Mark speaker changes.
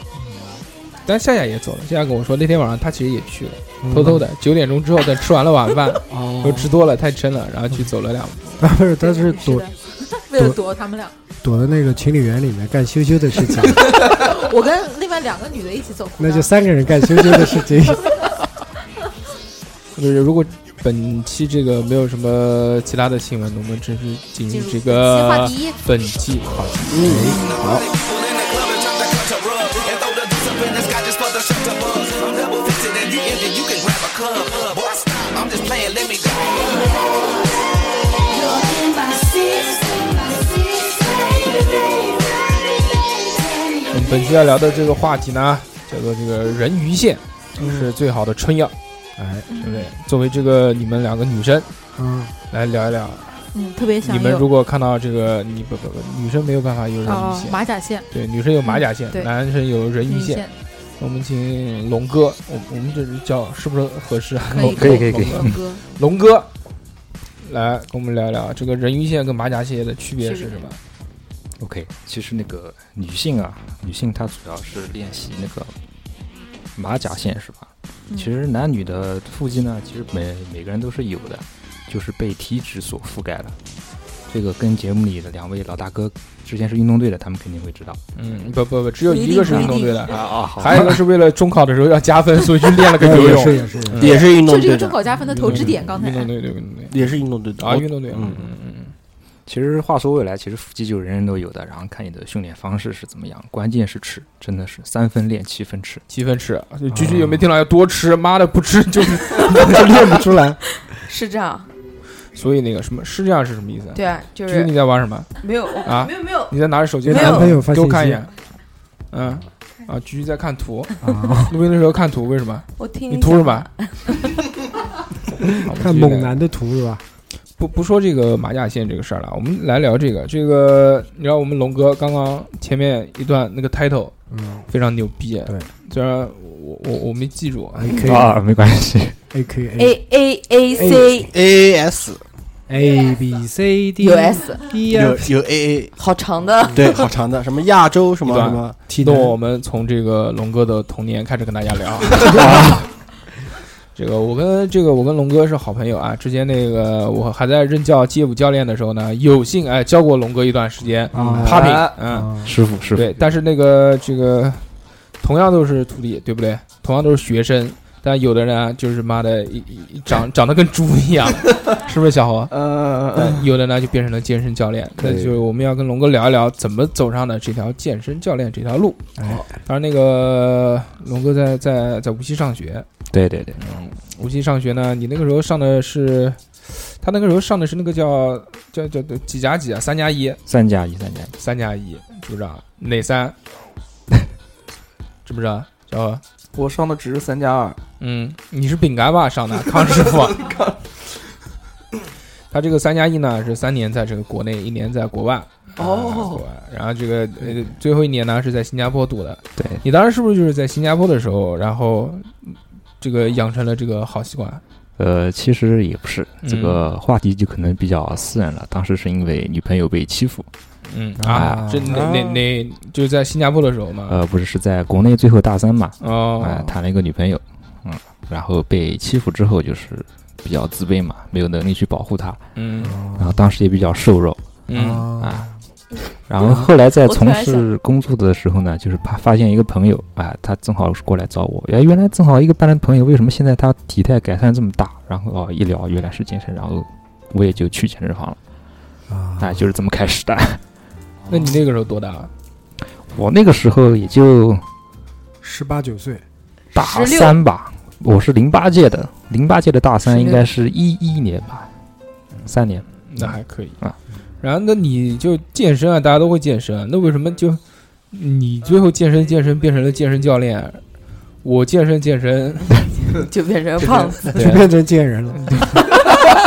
Speaker 1: 但夏夏也走了，夏夏跟我说那天晚上她其实也去了，
Speaker 2: 嗯
Speaker 1: 偷偷的九点钟之后，等吃完了晚饭，
Speaker 3: 哦
Speaker 1: 都吃多了太撑了，然后去走了两步。
Speaker 2: 啊，不是，他是
Speaker 4: 是
Speaker 2: 躲
Speaker 4: 的， 为了躲他们俩，
Speaker 2: 躲到那个情侣园里面干羞羞的事 情，
Speaker 4: 我跟另外两个女的一起走。
Speaker 2: 那就三个人干羞羞的事情，
Speaker 1: 就是如果本期这个没有什么其他的新闻，我们正式进
Speaker 4: 进
Speaker 1: 入
Speaker 4: 入
Speaker 1: 这
Speaker 4: 本期话
Speaker 1: 个
Speaker 4: 题
Speaker 1: 本期话题。我们本期要聊的这个话题呢，叫做这个人鱼线，是最好的春药，
Speaker 2: 哎，
Speaker 1: 对不对？作为这个你们两个女生
Speaker 2: 嗯，
Speaker 1: 来聊一聊，
Speaker 4: 嗯，特别
Speaker 1: 你
Speaker 4: 想
Speaker 1: 们
Speaker 4: 有
Speaker 1: 如果看到这个，你不不不，女生没有办法有人鱼
Speaker 4: 哦
Speaker 1: 线，
Speaker 4: 马甲线、
Speaker 1: 对，女生有马甲线
Speaker 4: 嗯，对
Speaker 1: 男生有人鱼
Speaker 4: 女
Speaker 1: 线。，我们请龙哥，我我们这是叫是不是合适啊？
Speaker 4: 可以
Speaker 5: 可以可以可以
Speaker 1: 龙哥
Speaker 4: 龙 哥，
Speaker 1: 龙哥来跟我们聊聊这个人鱼线跟马甲线的区别是什么？
Speaker 5: OK，其实那个女性啊，女性她主要是练习那个马甲线是吧？
Speaker 4: 嗯
Speaker 5: 其实男女的腹肌呢，其实每每个人都是有的，就是被体脂所覆盖了。这个跟节目里的两位老大哥之前是运动队的，他们肯定会知道。
Speaker 1: 嗯，不不不，只有一个是运动队的，
Speaker 5: 啊，好
Speaker 1: 还有一个是为了中考的时候要加分，所以去练了个游
Speaker 2: 也是
Speaker 1: 泳。
Speaker 2: 也是，也是
Speaker 1: 嗯
Speaker 3: 也是运动
Speaker 4: 这是一
Speaker 3: 队
Speaker 4: 个中
Speaker 3: 的，
Speaker 4: 考加分的投掷点。刚才
Speaker 1: 运动队对运动队
Speaker 3: 也是运动队的
Speaker 1: 啊，运动队，嗯
Speaker 3: 嗯
Speaker 1: 嗯嗯，
Speaker 5: 其实话说回来，其实腹肌就是人人都有的，然后看你的训练方式是怎么样，关键是吃，真的是三分练七分吃。
Speaker 1: 七分吃，啊就
Speaker 2: 哦
Speaker 1: 居居有没有听到要多吃？妈的，不吃 就是就练不出来。
Speaker 6: 是这样，
Speaker 1: 所以那个什么是这样是什么意思？
Speaker 6: 对啊，就
Speaker 1: 居居
Speaker 6: 是
Speaker 1: 你在玩什么？
Speaker 6: 没有
Speaker 1: 啊
Speaker 6: 没有没有，
Speaker 1: 你在拿着手机
Speaker 6: 没
Speaker 1: 看
Speaker 6: 有
Speaker 1: 吗？
Speaker 2: 男朋友发
Speaker 1: 给
Speaker 2: 信
Speaker 1: 我
Speaker 2: 息
Speaker 1: 看一眼。嗯，啊，居居在看图，
Speaker 2: 啊，
Speaker 1: 录音的时候看图，为什么？
Speaker 6: 我听
Speaker 1: 你图什
Speaker 6: 讲
Speaker 1: 么？
Speaker 2: 看猛男的图是吧？
Speaker 1: 不不说这个马甲线这个事儿了，我们来聊这个这个。你知道我们龙哥刚刚前面一段那个 title
Speaker 2: 嗯
Speaker 1: 非常牛逼，
Speaker 2: 对，哎
Speaker 1: 虽然我我我没记住
Speaker 2: ，A K
Speaker 5: 啊，没关系。
Speaker 2: A K A
Speaker 6: A A A C
Speaker 3: A A S
Speaker 2: A B C D
Speaker 6: U S，
Speaker 2: E
Speaker 3: 有
Speaker 2: F
Speaker 3: 有 A A，
Speaker 6: 好长的，
Speaker 3: 对，好长的，什么亚洲什么
Speaker 1: 一段
Speaker 3: 什么，
Speaker 2: T
Speaker 1: 那
Speaker 2: 的
Speaker 1: 我们从这个龙哥的童年开始跟大家 聊。这个我跟这个我跟龙哥是好朋友啊，之前那个我还在任教街舞教练的时候呢，有幸哎教过龙哥一段时间
Speaker 2: 啊
Speaker 1: popping，嗯，
Speaker 2: 啊
Speaker 5: 师傅，师傅，
Speaker 1: 对，但是那个这个同样都是徒弟，对不对？同样都是学生，但有的人啊，就是妈的一一长长得跟猪一 样，是不是小侯？
Speaker 7: 呃，
Speaker 1: 但有的呢就变成了健身教练，那
Speaker 7: 对
Speaker 1: 就是我们要跟龙哥聊一聊怎么走上的这条健身教练这条路。
Speaker 2: 哎
Speaker 1: 当然那个龙哥在在在无锡上学，
Speaker 5: 对对对，
Speaker 1: 无锡上学呢，你那个时候上的是，他那个时候上的是那个叫叫叫叫几加几啊？三加一，
Speaker 5: 三加一，三加一，
Speaker 1: 三加一，知不知道？哪三？ 知不知道？小何，
Speaker 7: 我上的只是三加二，
Speaker 1: 嗯，你是饼干吧上的康师傅？ 他这个三加一呢是三年在这个国内，一年在国外。啊
Speaker 7: 哦
Speaker 1: 国外然后这个呃最后一年呢是在新加坡读的。
Speaker 5: 对
Speaker 1: 你当时是不是就是在新加坡的时候，然后嗯这个养成了这个好习惯？
Speaker 5: 呃，其实也不是，
Speaker 1: 嗯
Speaker 5: 这个话题就可能比较私人了。当时是因为女朋友被欺负，
Speaker 1: 嗯
Speaker 5: 啊
Speaker 1: 这哪哪哪就是在新加坡的时候嘛。
Speaker 5: 呃，不是是在国内最后大三嘛，
Speaker 1: 哦，
Speaker 5: 啊，谈了一个女朋友，嗯，然后被欺负之后就是比较啊自卑嘛，没有能力去保护她，
Speaker 1: 嗯
Speaker 5: 然后当时也比较瘦弱
Speaker 1: 嗯
Speaker 5: 啊，然后后来在
Speaker 4: 我突
Speaker 5: 从
Speaker 4: 然
Speaker 5: 事工作的时候呢，就是怕发现一个朋友啊，他正好是过来找我，哎，原来正好一个班的朋友，为什么现在他体态改善这么大？然后哦，一聊原来是健身，然后我也就去健身房了，
Speaker 2: 啊
Speaker 5: 啊，就是这么开始的。
Speaker 1: 那你那个时候多大？啊
Speaker 5: 我那个时候也就
Speaker 2: 十八九岁，
Speaker 5: 大
Speaker 6: 16
Speaker 5: 三吧，我是零八届的，零八届的大三
Speaker 1: 16
Speaker 5: 应该是一一年吧，
Speaker 4: 嗯
Speaker 5: 三年。
Speaker 1: 那还可以
Speaker 5: 啊。
Speaker 1: 然后那你就健身啊，大家都会健身啊，那为什么就你最后健身健身变成了健身教练？我健身健 身，
Speaker 6: 就变成胖子。
Speaker 2: 就变成贱人了。